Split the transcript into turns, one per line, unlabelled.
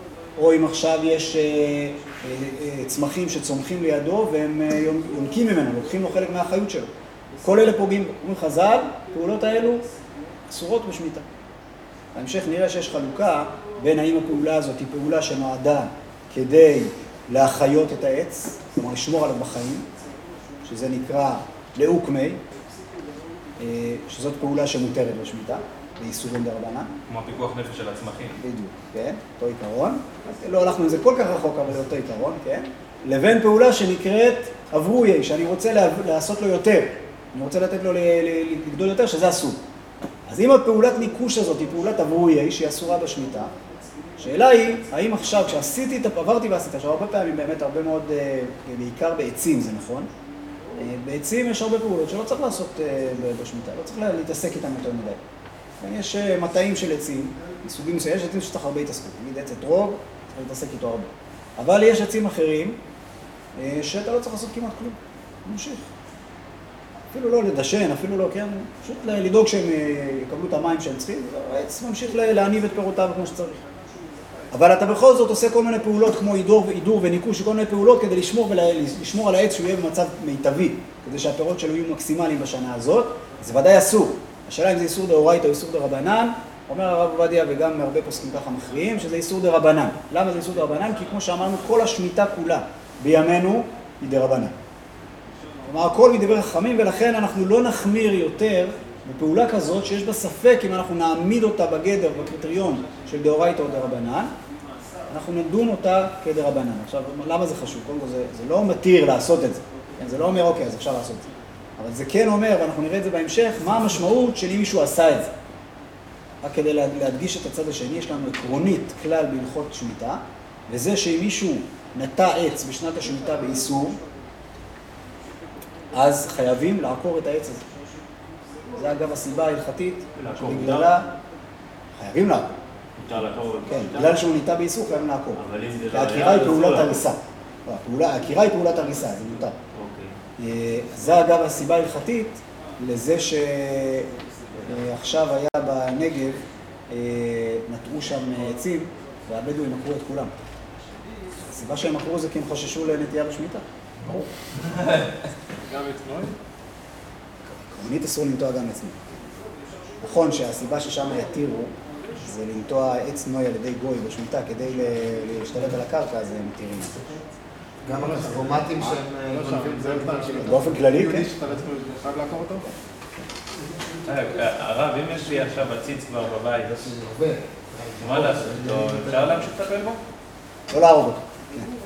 או אם עכשיו יש אה, אה, אה, צמחים שצומחים לידו והם אה, יונקים ממנו, לוקחים לו חלק מהאחריות שלו. כל אלה פוגעים בו. אומרים חז"ל, הפעולות האלו אסורות בשמיטה. בהמשך נראה שיש חלוקה בין האם הפעולה הזאת היא פעולה שנועדה כדי להחיות את העץ, כלומר לשמור עליו בחיים, שזה נקרא לאוקמי, אה, שזאת פעולה שמותרת בשמיטה, באיסורים דרבנן.
כמו הפיקוח נפש של הצמחים.
בדיוק, כן, אותו עיקרון. אז לא הלכנו עם זה כל כך רחוק, אבל זה אותו עיקרון, כן? לבין פעולה שנקראת אברוי, שאני רוצה לעשות לו יותר. אני רוצה לתת לו לגדול יותר, שזה אסור. אז אם הפעולת ניקוש הזאת היא פעולת אברוי, שהיא אסורה בשמיטה, השאלה היא, האם עכשיו, כשעשיתי את, עברתי ועשיתי, עכשיו הרבה פעמים באמת הרבה מאוד, אה, בעיקר בעצים, זה נכון? אה, בעצים יש הרבה פעולות שלא צריך לעשות אה, בשמיטה, לא צריך לה- להתעסק איתן יותר מדי. יש מטעים של עצים, מסוגים מסוימים, יש עצים שצריך הרבה התעסקות, נגיד עץ אתרוג, צריך להתעסק איתו הרבה. אבל יש עצים אחרים שאתה לא צריך לעשות כמעט כלום, ממשיך. אפילו לא לדשן, אפילו לא, כן, פשוט לדאוג שהם יקבלו את המים שהם צריכים, העץ ממשיך להניב את פירותיו כמו שצריך. אבל אתה בכל זאת עושה כל מיני פעולות כמו הידור, הידור וניקוש, כל מיני פעולות כדי לשמור, ולשמור על העץ שהוא יהיה במצב מיטבי, כדי שהפירות שלו יהיו מקסימליים בשנה הזאת, זה ודאי אסור. השאלה אם זה איסור דאורייתא או איסור דרבנן, אומר הרב עובדיה וגם הרבה פוסקים ככה מכריעים, שזה איסור דרבנן. למה זה איסור דרבנן? כי כמו שאמרנו, כל השמיטה כולה בימינו היא דרבנן. כלומר, הכל מדברי חכמים, ולכן אנחנו לא נחמיר יותר בפעולה כזאת שיש בה ספק אם אנחנו נעמיד אותה בגדר, בקריטריון של דאורייתא או דרבנן, אנחנו נדון אותה כדרבנן. עכשיו, למה זה חשוב? קודם כל, זה, זה לא מתיר לעשות את זה. כן, זה לא אומר, אוקיי, אז אפשר לעשות את זה. אבל זה כן אומר, ואנחנו נראה את זה בהמשך, מה המשמעות של אם מישהו עשה את זה. רק כדי לה- להדגיש את הצד השני, יש לנו עקרונית כלל בהלכות שמיטה, וזה שאם מישהו נטע עץ בשנת השמיטה באיסור, אז חייבים לעקור את העץ הזה. זה אגב הסיבה ההלכתית, שבגללה חייבים לעקור.
מותר לעקור
כן? בגלל שהוא ניטע באיסור חייבים לעקור.
אבל אם זה לא
והעקירה
היה,
היא פעולת הריסה. לא, העקירה היא פעולת הריסה, זה מותר.
אוקיי.
אה, זה אגב הסיבה ההלכתית לזה שעכשיו היה בנגב, אה, נטעו שם עצים והבדואים עקרו את כולם. הסיבה שהם עקרו זה כי הם חששו לנטייה בשמיטה. ברור.
גם את נוי?
עקרונית אסור לנטוע גם עץ נוי. נכון שהסיבה ששם יתירו זה לנטוע עץ נוי על ידי גוי בשמיטה כדי ל- להשתלט על הקרקע, אז הם מתירים את זה.
גם הכספומטים שהם אה,
לא זה
זה
יותר כאילו.
באופן כללי, כן.
לא?
אה, הרב, אם יש לי עכשיו עציץ כבר בבית. מה לעשות? לא, אפשר להמשיך לטפל בו?
לא להרוג אותו.